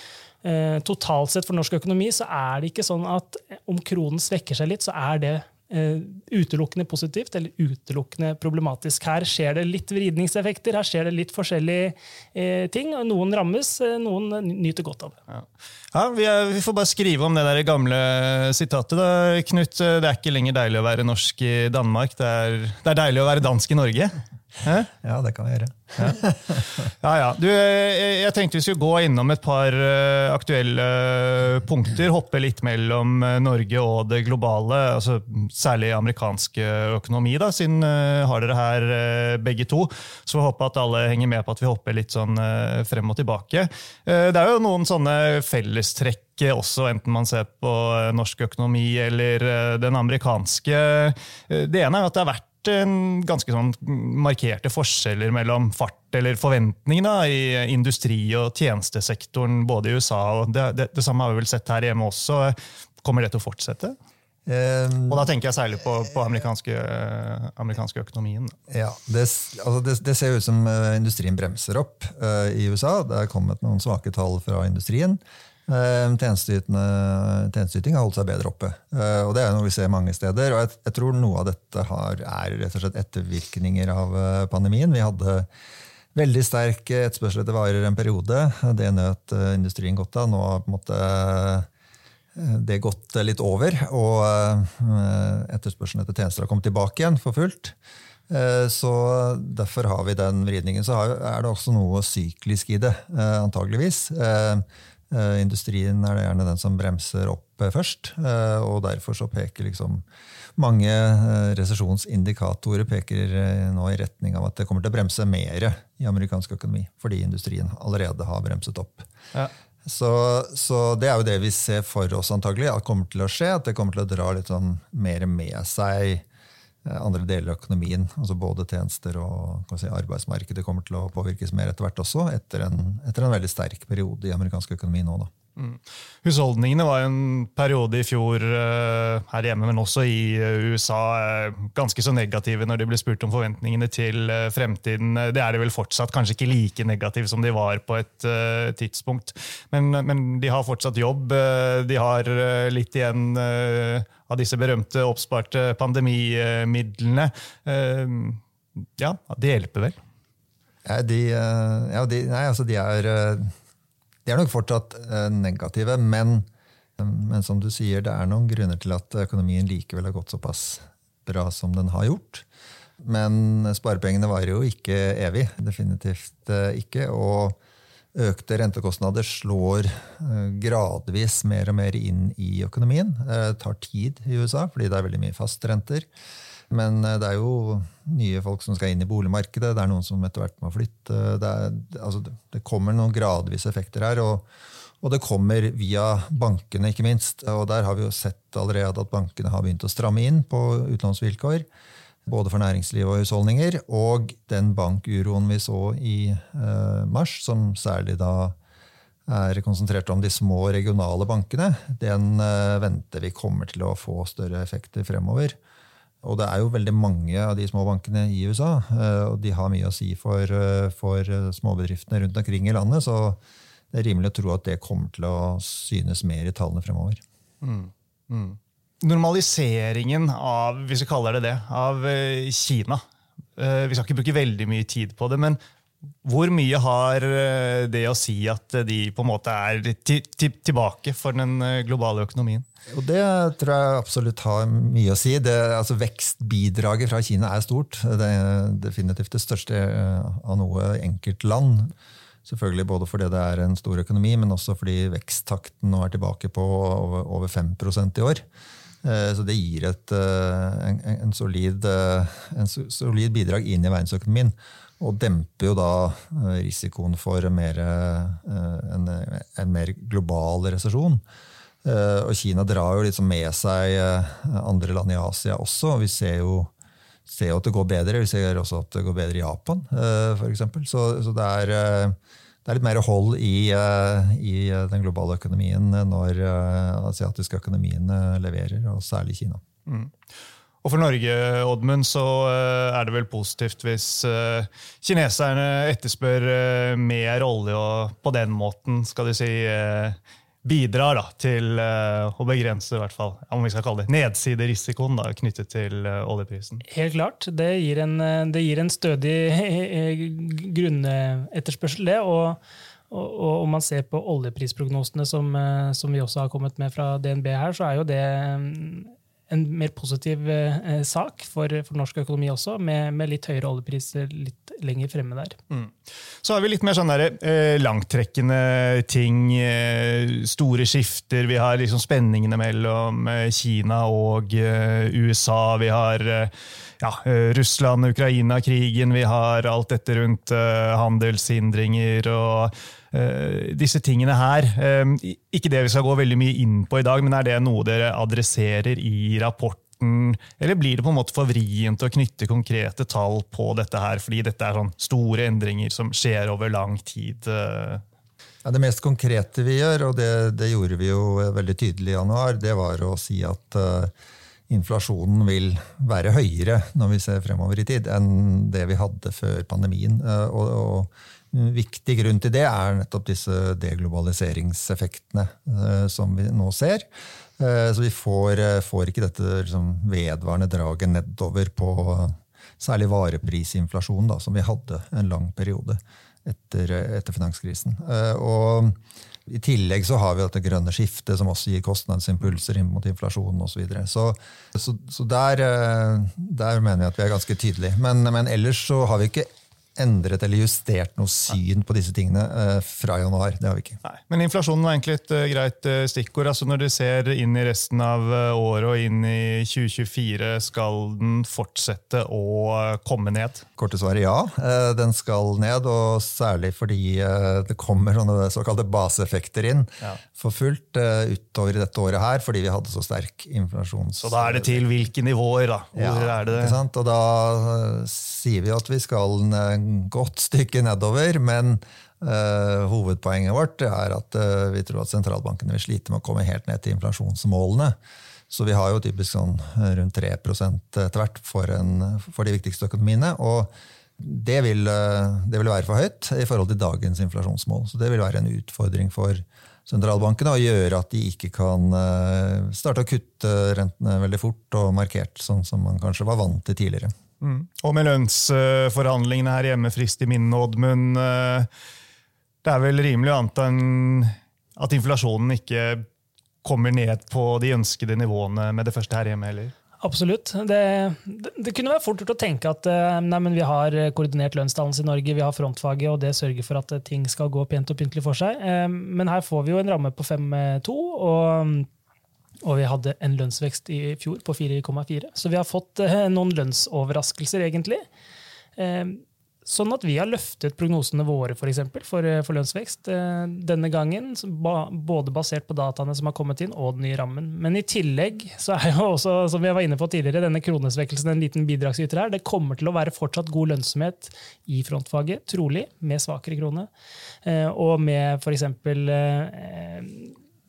eh, Totalt sett for norsk økonomi så er det ikke sånn at om kronen svekker seg litt, så er det utelukkende positivt eller utelukkende problematisk. Her skjer det litt vridningseffekter, her skjer det litt forskjellige eh, ting. Noen rammes, eh, noen nyter godt av det. Ja. Ja, vi, vi får bare skrive om det der gamle sitatet. da, Knut. Det er ikke lenger deilig å være norsk i Danmark, det er, det er deilig å være dansk i Norge. Ja, det kan vi gjøre. Ja, ja. Du, eh, jeg tenkte vi skulle gå innom et par eh, aktuelle eh, punkter. Hoppe litt mellom Norge og det globale, altså særlig amerikansk økonomi, da, siden har dere her begge to. Så vi håper at alle henger med på at vi hopper litt sånn frem og tilbake. Det er jo noen sånne fellestrekk også, enten man ser på norsk økonomi eller den amerikanske. Det ene er at det har vært ganske sånn markerte forskjeller mellom fart eller forventningene i industri- og tjenestesektoren både i USA og det, det, det, samme har vi vel sett her hjemme også. Kommer det til å fortsette? Um, og da tenker jeg særlig på, på amerikanske, amerikanske økonomien. Ja, det, altså det, det, ser ut som eh, industrien bremser opp uh, i USA. Det er kommet noen svake tall fra industrien. Eh, tjenesteyting har holdt seg bedre oppe. Eh, og Det er noe vi ser mange steder. og Jeg, tror noe av dette har, er rett og slett ettervirkninger av eh, pandemien. Vi hadde veldig sterk etterspørsel etter varer en periode. Det nøt industrien godt av. Nå har på en måte det gått litt over, og etterspørselen etter tjenester har kommet tilbake igjen for fullt. Så Derfor har vi den vridningen. Så er det også noe syklisk i det, antageligvis. Eh, industrien er det gjerne den som bremser opp eh, først. Eh, og derfor så peker liksom mange resesjonsindikatorer peker nå i retning av at det kommer til å bremse mer i amerikansk økonomi, fordi industrien allerede har bremset opp. Ja. Så, så, det er jo det vi ser for oss antagelig at kommer til å skje. At det kommer til å dra litt sånn mer med seg andre deler av økonomien. altså Både tjenester og si, arbeidsmarkedet kommer til å påvirkes mer etter hvert også, etter en, etter en veldig sterk periode i amerikansk økonomi nå. da. Mm. Husholdningene var en periode i fjor uh, her hjemme, men også i uh, USA, uh, ganske så negative når de ble spurt om forventningene til fremtiden. Det er de vel fortsatt, kanskje ikke like negative som de var på et tidspunkt. Men, men, de har fortsatt jobb. de har litt igjen av disse berømte oppsparte pandemimidlene. ja, det hjelper vel? Ja, de, ja, de, nei, altså de er de er nok fortsatt eh, negative, men, men, som du sier, det er noen grunner til at økonomien likevel har gått såpass bra som den har gjort. Men sparepengene varer jo ikke evig. Definitivt eh, ikke. Og økte rentekostnader slår eh, gradvis mer og mer inn i økonomien. Det tar tid i USA, fordi det er veldig mye fastrenter. Men eh, det er jo nye folk som skal inn i boligmarkedet. Det er noen som etter hvert må flytte. Det, er, altså, det kommer noen gradvise effekter her. Og, og, det kommer via bankene, ikke minst. Og der har vi jo sett allerede at bankene har begynt å stramme inn på utlånsvilkår. Både for næringsliv og husholdninger. Og den bankuroen vi så i eh, mars, som særlig da er konsentrert om de små regionale bankene, den eh, venter vi kommer til å få større effekter fremover. Og det er jo veldig mange av de små bankene i USA, eh, og de har mye å si for, eh, for eh, småbedriftene rundt omkring i landet. Så det er rimelig å tro at det kommer til å synes mer i tallene fremover. Mm. Mm. Normaliseringen av hvis vi kaller det det, av Kina. Vi skal ikke bruke veldig mye tid på det, men hvor mye har det å si at de på en måte er tilbake for den globale økonomien? Og Det tror jeg absolutt har mye å si. Det, altså vekstbidraget fra Kina er stort. Det er definitivt det største eh, av noe enkeltland. Selvfølgelig både fordi det er en stor økonomi, men også fordi veksttakten nå er tilbake på over 5% i år. Eh, så det gir et eh, en, en, solid, en solid bidrag inn i verdensøkonomien. Og demper jo da risikoen for mer, en, en mer global resesjon. Eh, og Kina drar jo liksom med seg eh, andre land i Asia også. Vi ser jo, ser at det går bedre. Vi ser også at det går bedre i Japan, eh, f.eks. Så, så det, er, det, er, litt mer hold i, i den globale økonomien når asiatiske økonomiene leverer, og særlig Kina. Mm. Og For Norge Oddmund, så er det vel positivt hvis kineserne etterspør mer olje og på den måten skal de si, bidrar da, til å begrense i hvert fall, om vi skal kalle det, nedsiderisikoen da, knyttet til oljeprisen? Helt klart. Det gir en, eh, det gir en stødig grunnetterspørsel, det. Og, og, om man ser på oljeprisprognosene som, som, vi også har kommet med fra DNB her, så er jo det en mer positiv eh, sak for, for, norsk økonomi også, med, med litt høyere oljepriser litt lenger fremme der. Mm. Så har vi litt mer sånn der, eh, langtrekkende ting, eh, store skifter. Vi har liksom spenningene mellom eh, Kina og eh, USA. Vi har ja, Russland, Ukraina-krigen. Vi har alt dette rundt handelshindringer og disse tingene her. Ikke det vi skal gå veldig mye inn på i dag, men er det noe dere adresserer i rapporten? Eller blir det på en måte for vrient å knytte konkrete tall på dette her, fordi dette er sånn store endringer som skjer over lang tid? Uh? Ja, det mest konkrete vi gjør, og det, det, gjorde vi jo veldig tydelig i januar, det var å si at inflasjonen vil være høyere når vi ser fremover i tid, enn det vi hadde før pandemien. og, og en viktig grunn til det er nettopp disse deglobaliseringseffektene eh, som vi nå ser. Eh, så vi får, eh, får ikke dette liksom, vedvarende draget nedover på særlig vareprisinflasjonen, som vi hadde en lang periode etter, etter finanskrisen. Og i tillegg så har vi dette grønne skiftet, som også gir kostnadsimpulser inn mot inflasjonen osv. Så, videre. så Så, så der, der, mener vi at vi er ganske tydelige. Men, men ellers så har vi ikke endret eller justert noe syn på disse tingene uh, fra januar. Det har vi ikke. Nei. Men inflasjonen var egentlig et uh, greit uh, stikkord. Altså når du ser inn i resten av året og inn i 2024, skal den fortsette å komme ned? Korte svaret ja. Den skal ned, og særlig fordi det kommer sånne såkalte baseeffekter inn ja. for fullt utover i dette året her, fordi vi hadde så sterk inflasjons... Så da er det til hvilke nivåer, da? Hvor ja, er det det? Og da sier vi at vi skal godt stykke nedover, men uh, hovedpoenget vårt er at uh, vi tror at sentralbankene vil slite med å komme helt ned til inflasjonsmålene. Så vi har jo typisk sånn eh, rundt 3 etter hvert for, for, de viktigste økonomiene. og det vil, det vil, være for høyt i forhold til dagens inflasjonsmål. Så det vil være en utfordring for sentralbankene å gjøre at de ikke kan starte å kutte rentene veldig fort og markert, sånn som man kanskje var vant til tidligere. Mm. Og med lønnsforhandlingene her hjemme frist i minne, Oddmund. Eh, det er vel rimelig å anta at inflasjonen ikke kommer ned på de ønskede nivåene med det første her hjemme heller? Absolutt. Det, det, kunne være fort gjort å tenke at eh, nei, vi har koordinert lønnsdannelse i Norge, vi har frontfaget, og det sørger for at ting skal gå pent og pyntelig for seg. Eh, men her får vi jo en ramme på 5-2. og og vi hadde en lønnsvekst i fjor på 4,4. Så vi har fått eh, noen lønnsoverraskelser, egentlig. Eh, sånn at vi har løftet prognosene våre for, eksempel, for, eh, for lønnsvekst eh, denne gangen. Både basert på dataene som har kommet inn, og den nye rammen. Men i tillegg så er jo også, som jeg var inne på tidligere, denne kronesvekkelsen en liten bidragsyter her. Det kommer til å være fortsatt god lønnsomhet i frontfaget, trolig, med svakere krone. Og med f.eks